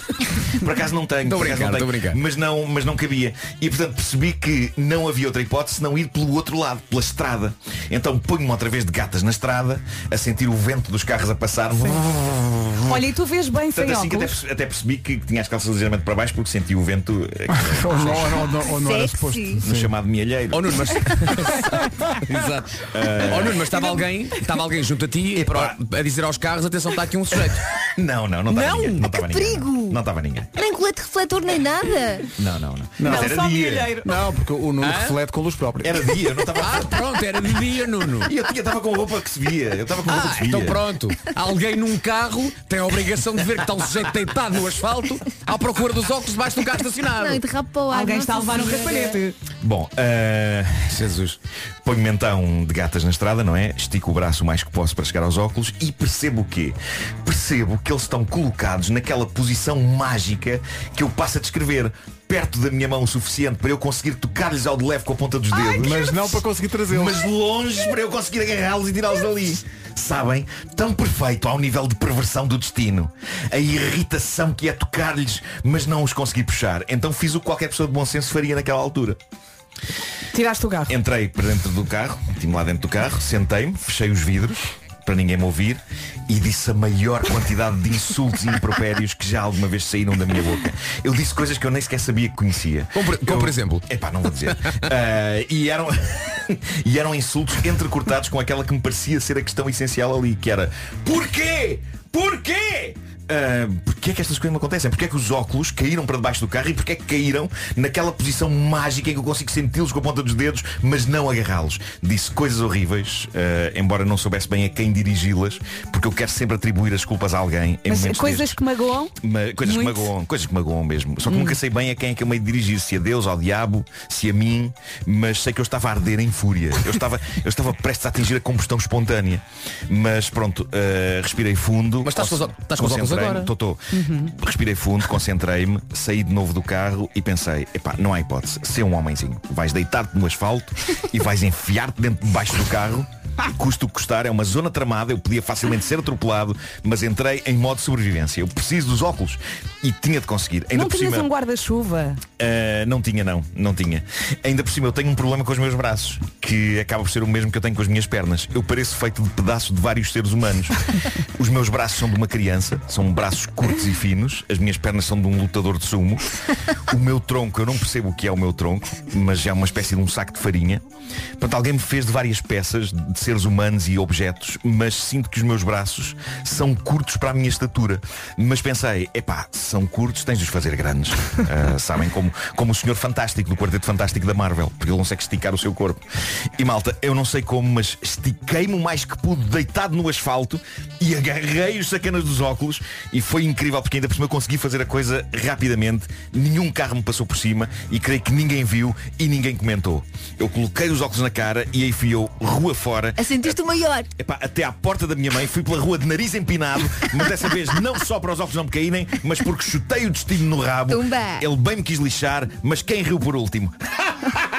Por acaso não tenho, Estou a por acaso brincar, estou não a brincar. tenho. Mas não, mas não cabia. E portanto percebi que não havia outra hipótese senão ir pelo outro lado, pela estrada. Então ponho-me outra vez de gatas na estrada, a sentir o vento dos carros a passar. Olha, e tu vês bem sem Portanto, assim que até, óculos. perce- até percebi que tinha as calças ligeiramente para baixo porque senti o vento eh, Ou não, ou Oh, não- ou não- ou não era Sexy. suposto. no chamado mielheiro. Oh, Nuno, mas... Exato. Eh, Oh, Nuno, mas estava alguém, estava alguém junto a ti para- a dizer aos carros, atenção, está aqui um sujeito. Não, não, não estava Não? ninguém. Não Que estava ninguém. perigo! Não estava ninguém. Nem colete refletor nem nada. Não, não, não. Não, Mas só era o dia. milheiro. Não, porque o Nuno reflete com luz própria. Era dia, eu não estava. Ah, pronto, era de dia, Nuno. E eu estava com roupa que se via. Eu estava com roupa Ah, que se via. então pronto. Alguém num carro tem a obrigação de ver que está um sujeito deitado no asfalto à procura dos óculos debaixo de um carro estacionado. Não, e de rabo para o ar. Alguém está a nossa levar um senhora. rapanete. Bom, ah, Jesus. Ponho-me então de gatas na estrada, não é? Estico o braço o mais que posso para chegar aos óculos e percebo o quê? Percebo que eles estão colocados naquela posição mágica que eu passo a descrever. Perto da minha mão o suficiente para eu conseguir tocar-lhes ao de leve com a ponta dos dedos. Mas não para conseguir trazê-los. Mas longe para eu conseguir agarrá-los e tirá-los dali. Sabem? Tão perfeito ao nível de perversão do destino. A irritação que é tocar-lhes, mas não os consegui puxar. Então fiz o que qualquer pessoa de bom senso faria naquela altura. Tiraste o carro. Entrei para dentro do carro, estive lá dentro do carro, sentei-me, fechei os vidros para ninguém me ouvir e disse a maior quantidade de insultos e impropérios que já alguma vez saíram da minha boca. Eu disse coisas que eu nem sequer sabia que conhecia. Como por, exemplo? Epá, não vou dizer. Ah, e, eram, e eram insultos entrecortados com aquela que me parecia ser a questão essencial ali, que era Porquê? Porquê? Ah, porque é que estas coisas me acontecem? Porque é que os óculos caíram para debaixo do carro e porque é que caíram naquela posição mágica em que eu consigo senti-los com a ponta dos dedos, mas não agarrá-los? Disse coisas horríveis, ah, embora não soubesse bem a quem dirigi-las, porque eu quero sempre atribuir as culpas a alguém em Mas momentos coisas destes. que magoam. Ma- coisas Muito. que magoam, coisas que magoam mesmo. Só que Hum. nunca sei bem a quem é que eu meio dirigir, se a Deus, ao diabo, se a mim, mas sei que eu estava a arder em fúria. Eu estava, eu estava prestes a atingir a combustão espontânea. Mas pronto, eh, respirei fundo. Mas estás com os ó- estás com os óculos concentrei-me, agora? tô, tô. Uhum. Respirei fundo, concentrei-me, saí de novo do carro e pensei, epá, não há hipótese, ser um homenzinho. Vais deitar-te no asfalto e vais enfiar-te dentro de baixo do carro. Custo o que custar, é uma zona tramada, eu podia facilmente ser atropelado, mas entrei em modo sobrevivência. Eu preciso dos óculos e tinha de conseguir. Ainda não por tinhas cima, um guarda-chuva. Uh, não tinha não, não tinha. Ainda por cima eu tenho um problema com os meus braços, que acaba por ser o mesmo que eu tenho com as minhas pernas. Eu pareço feito de pedaços de vários seres humanos. os meus braços são de uma criança, são braços curtos e finos, as minhas pernas são de um lutador de sumo. O meu tronco, eu não percebo o que é o meu tronco, mas é uma espécie de um saco de farinha. Portanto, alguém me fez de várias peças, de seres humanos e objetos, mas sinto que os meus braços são curtos para a minha estatura. Mas pensei, epá, são curtos, tens de os fazer grandes. Ah, sabem, como, como o senhor fantástico do Quarteto Fantástico da Marvel, porque ele não consegue esticar o seu corpo. E malta, eu não sei como, mas estiquei-me o mais que pude, deitado no asfalto, e agarrei os sacanas dos óculos, e foi incrível, porque ainda por cima eu consegui fazer a coisa rapidamente, nenhum carro me passou por cima, e creio que ninguém viu e ninguém comentou. Eu coloquei os óculos na cara, e aí fui eu, rua fora, é. A sentiste o maior. Epá, até à porta da minha mãe, fui pela rua de nariz empinado, mas dessa vez não só para os óculos não me caírem, mas porque chutei o destino no rabo. Tumba. Ele bem me quis lixar, mas quem riu por último?